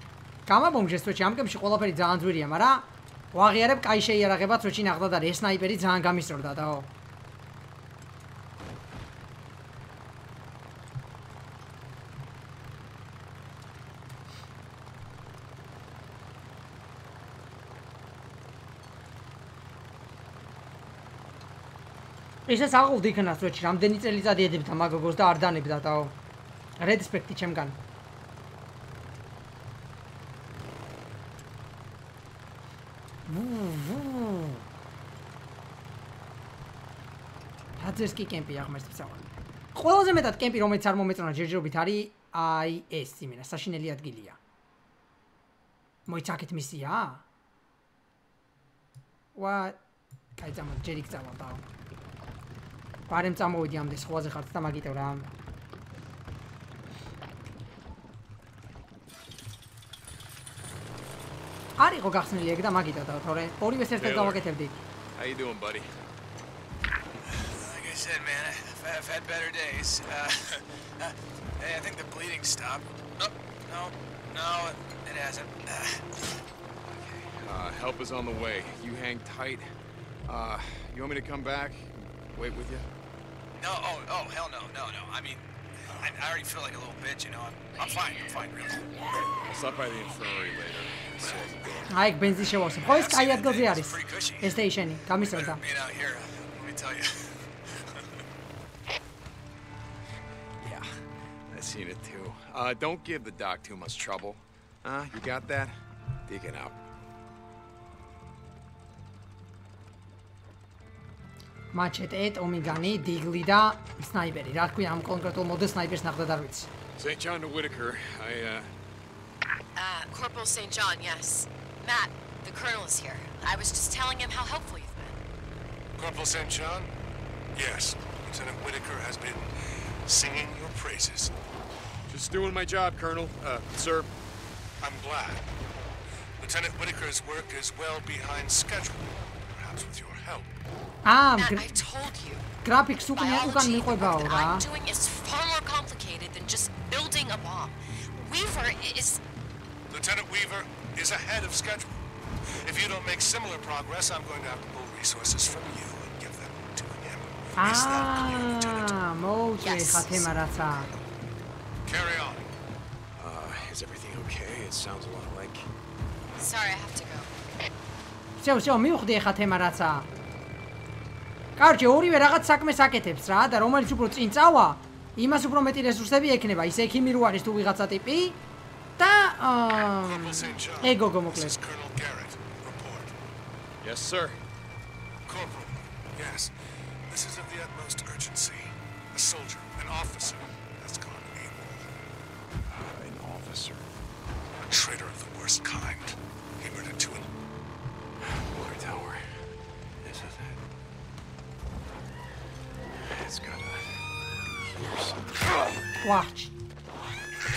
გამაბომჟეს სოჩი ამ გემში ყველაფერი ძალიან ძვირია მაგრამ ვაღიარებ კაი შეიარაღებაც სოჩი ნახდა და ეს სნაიპერი ძალიან გამისროდა დაო. ისე საღოლდი იქნას ვეჩი რამდენი წელიწადი ედებდა მაგოგოს და არ დანებდა დაო. რედსპექტი ჩემგან ჰაძერსკი კემპი აღმერთებს ავალი ყველაზე მეტად კემპი რომელიც არ მომეწონა ჯერჯერობით არის აი ეს იმენა საშინელი ადგილია. მოიცაკეთ მისია what აი ძამა ჯერ იქ წავალ და პარემ წამოვიდი ამდე სხვაზე ხართ და მაგიტევ რა. არისო გახსნილი ეგ და მაგიტა და თორე ორივეს ერთად გავაკეთებდი How you doing, buddy? said, man, I've, had better days. Uh, uh, hey, I think the bleeding stopped. No, no, no, it hasn't. Uh, uh, help is on the way. You hang tight. Uh, you want me to come back? Wait with you? No, oh, oh, hell no, no, no. I mean, I, I already feel like a little bitch, you know. I'm, I'm fine, I'm fine, really. I'll stop by the infirmary later. Ajk, benzi się łosie. Wojska i Edgar Zjaris. Jesteś jesieni. Kamisel za. Let me tell you. seen it too. Uh, don't give the doc too much trouble. Uh, you got that? Dig it out. Machete, Omigani, Diglida, Sniper. რა თქვი ამ კონკრეტულ მოდელ სნაიპერს ნახდა. St. John to Whitaker. I uh Uh, Corporal St. John, yes. Matt, the colonel is here. I was just telling him how helpful you've been. Corporal St. John? Yes. Lieutenant Whitaker has been singing your praises. Just doing my job, Colonel. Uh, sir. I'm glad. Lieutenant Whitaker's work is well behind schedule. Perhaps with your help. Ah, I told you. Grapik suchen ja sogar nicht rüber, oder? I'm doing is far more complicated than just building a bomb. Weaver is... Lieutenant Weaver is ahead of schedule. If you don't make similar progress, I'm going to have to pull resources from you and give them to him. Is ah, that clear, Lieutenant? Yes. Carry on. Uh, is everything okay? It sounds a lot like... Sorry, I have to go. შევ შევ მივხვდი ახლა თემა რაცა. კარჩე ორივე რაღაც საქმეს აკეთებს რა და რომელიც უფრო წინ წავა, იმას უფრო მეტი რესურსები ექნება. ისე ექიმი რო არის თუ ვიღაცა ტიპი და ეგ გოგო მოკლედ. Yes, sir. Corporal. Yes. This is of the utmost urgency. A soldier, an officer, worst kind. He murdered two in... Water tower. This is it. It's gotta... Hear. Watch.